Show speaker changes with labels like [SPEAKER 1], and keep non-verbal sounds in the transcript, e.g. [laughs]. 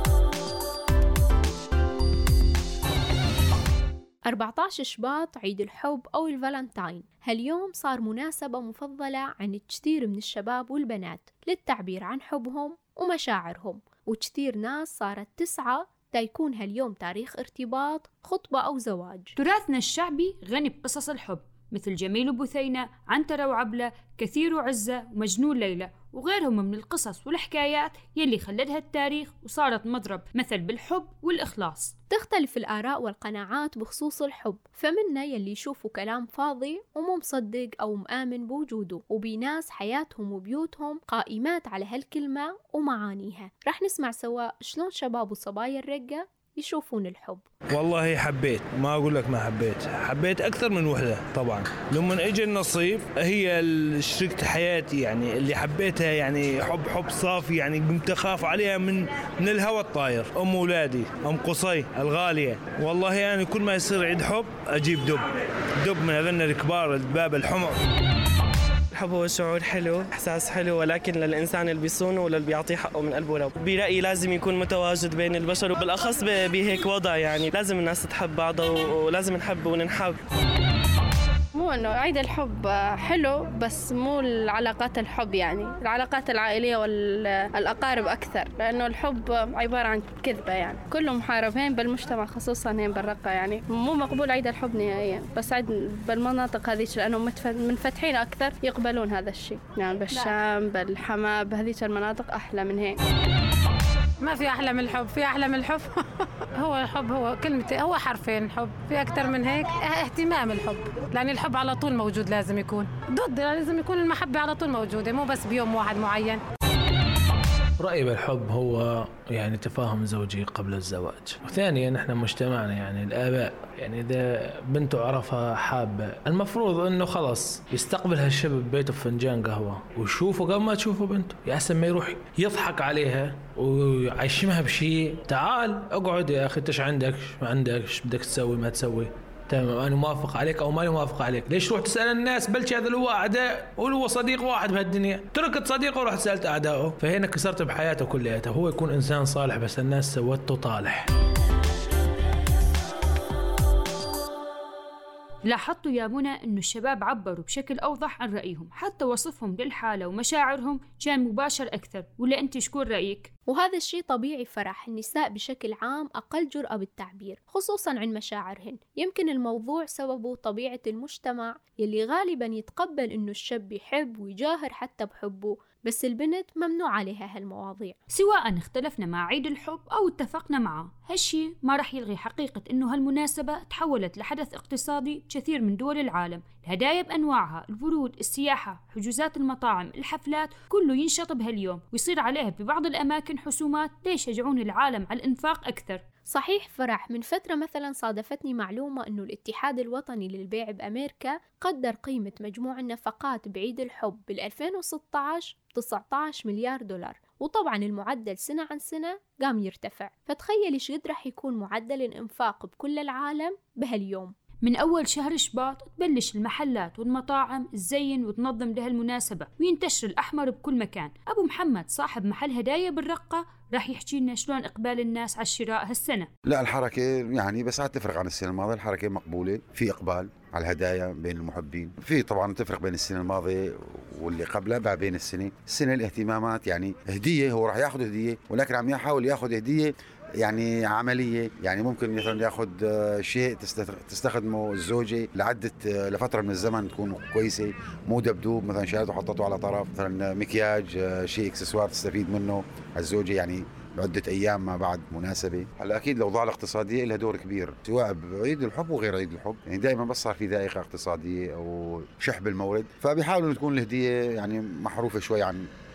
[SPEAKER 1] 14 شباط عيد الحب أو الفالنتاين. هاليوم صار مناسبة مفضلة عند كثير من الشباب والبنات للتعبير عن حبهم ومشاعرهم وكثير ناس صارت تسعى تيكون هاليوم تاريخ ارتباط خطبة أو زواج.
[SPEAKER 2] تراثنا الشعبي غني بقصص الحب. مثل جميل وبثينة عنترة وعبلة كثير وعزة ومجنون ليلى وغيرهم من القصص والحكايات يلي خلدها التاريخ وصارت مضرب مثل بالحب والإخلاص.
[SPEAKER 1] تختلف الآراء والقناعات بخصوص الحب فمنا يلي يشوفوا كلام فاضي ومو مصدق أو مآمن بوجوده وبناس حياتهم وبيوتهم قائمات على هالكلمة ومعانيها. رح نسمع سوا شلون شباب وصبايا الرقة يشوفون الحب.
[SPEAKER 3] والله حبيت ما أقول لك ما حبيت حبيت أكثر من وحدة طبعا. لما اجى النصيب هي شريكة حياتي يعني اللي حبيتها يعني حب حب صافي يعني قمت أخاف عليها من من الهوى الطاير. أم اولادي أم قصي الغالية. والله يعني كل ما يصير عيد حب أجيب دب. دب من هذن الكبار الدباب الحمر.
[SPEAKER 4] الحب هو شعور حلو إحساس حلو ولكن للإنسان اللي بيصونه واللي بيعطيه حقه من قلبه لو. برأيي لازم يكون متواجد بين البشر وبالأخص بهيك وضع يعني. لازم الناس تحب بعضها ولازم نحب وننحب.
[SPEAKER 5] مو إنه عيد الحب حلو بس مو العلاقات الحب يعني. العلاقات العائلية والأقارب أكثر لأنه الحب عبارة عن كذبة يعني. كله محاربين بالمجتمع خصوصا هين بالرقة يعني. مو مقبول عيد الحب نهائيا بس عيد بالمناطق هذيك لانهم منفتحين أكثر يقبلون هذا الشيء. يعني بالشام بالحما بهذيك المناطق أحلى من هيك.
[SPEAKER 6] ما في أحلى من الحب في أحلى من الحب. [laughs] هو الحب هو كلمتين هو حرفين حب. في أكثر من هيك اهتمام الحب. لأن الحب على طول موجود لازم يكون. ضد لازم يكون المحبة على طول موجودة مو بس بيوم واحد معين.
[SPEAKER 7] رأيي بالحب هو يعني تفاهم زوجي قبل الزواج. وثانيا إحنا مجتمعنا يعني الآباء يعني إذا بنته عرفها حابة المفروض إنه خلص يستقبل هالشاب ببيته بفنجان قهوة ويشوفه قبل ما تشوفه بنته. يا أحسن ما يروح يضحك عليها ويعشمها بشيء تعال اقعد يا أخي إيش عندك؟ ما عندك؟ بدك تسوي؟ ما تسوي؟ تمام أنا موافق عليك أو ماني موافق عليك. ليش تروح تسأل الناس؟ بلش هذا هو أعداء هو صديق واحد بهالدنيا. تركت صديقه ورحت سألت أعدائه. فهنا كسرت بحياته كلياتها هو يكون إنسان صالح بس الناس سوته طالح.
[SPEAKER 2] لاحظتوا يا منى إنه الشباب عبروا بشكل أوضح عن رأيهم حتى وصفهم للحالة ومشاعرهم كان مباشر أكثر ولا أنت شكون رأيك؟
[SPEAKER 1] وهذا الشيء طبيعي فرح النساء بشكل عام أقل جرأة بالتعبير خصوصا عن مشاعرهن. يمكن الموضوع سببه طبيعة المجتمع يلي غالبا يتقبل إنه الشاب يحب ويجاهر حتى بحبه. بس البنت ممنوع عليها هالمواضيع.
[SPEAKER 2] سواء اختلفنا مع عيد الحب أو اتفقنا معه. هالشي ما رح يلغي حقيقة أنه هالمناسبة تحولت لحدث اقتصادي كثير من دول العالم. الهدايا بأنواعها الورود السياحة حجوزات المطاعم الحفلات كله ينشط بهاليوم. ويصير عليه ببعض الأماكن حسومات ليشجعون العالم على الإنفاق أكثر.
[SPEAKER 1] صحيح فرح. من فترة مثلا صادفتني معلومة أنه الاتحاد الوطني للبيع بأمريكا قدر قيمة مجموع النفقات بعيد الحب بال 2016 19 مليار دولار. وطبعا المعدل سنة عن سنة قام يرتفع. فتخيل إيش قد رح يكون معدل الإنفاق بكل العالم بهاليوم.
[SPEAKER 2] من أول شهر شباط تبلش المحلات والمطاعم تزين وتنظم لهالمناسبة وينتشر الأحمر بكل مكان. أبو محمد صاحب محل هدايا بالرقة راح يحكي لنا شلون إقبال الناس على الشراء هالسنة.
[SPEAKER 8] لا الحركة يعني بس عاد تفرق عن السنة الماضية. الحركة مقبولة في إقبال على الهدايا بين المحبين. في طبعا تفرق بين السنة الماضية واللي قبلها بقى بين السنة. السنة الاهتمامات يعني هدية هو راح ياخذ هدية ولكن عم يحاول ياخذ هدية يعني عملية يعني ممكن مثلا ياخذ آه، شيء تستخدمه الزوجة لعدة آه، لفترة من الزمن تكون كويسة مو دبدوب مثلا شالته وحطته على طرف مثلا مكياج آه، شيء إكسسوار تستفيد منه. الزوجة يعني بعدة أيام ما بعد مناسبة. هلأ أكيد الأوضاع الاقتصادية لها دور كبير سواء بعيد الحب وغير عيد الحب. يعني دائما بس صار في ذائقة اقتصادية أو شح بالمورد فبيحاولوا تكون الهدية يعني محروفة شوي عن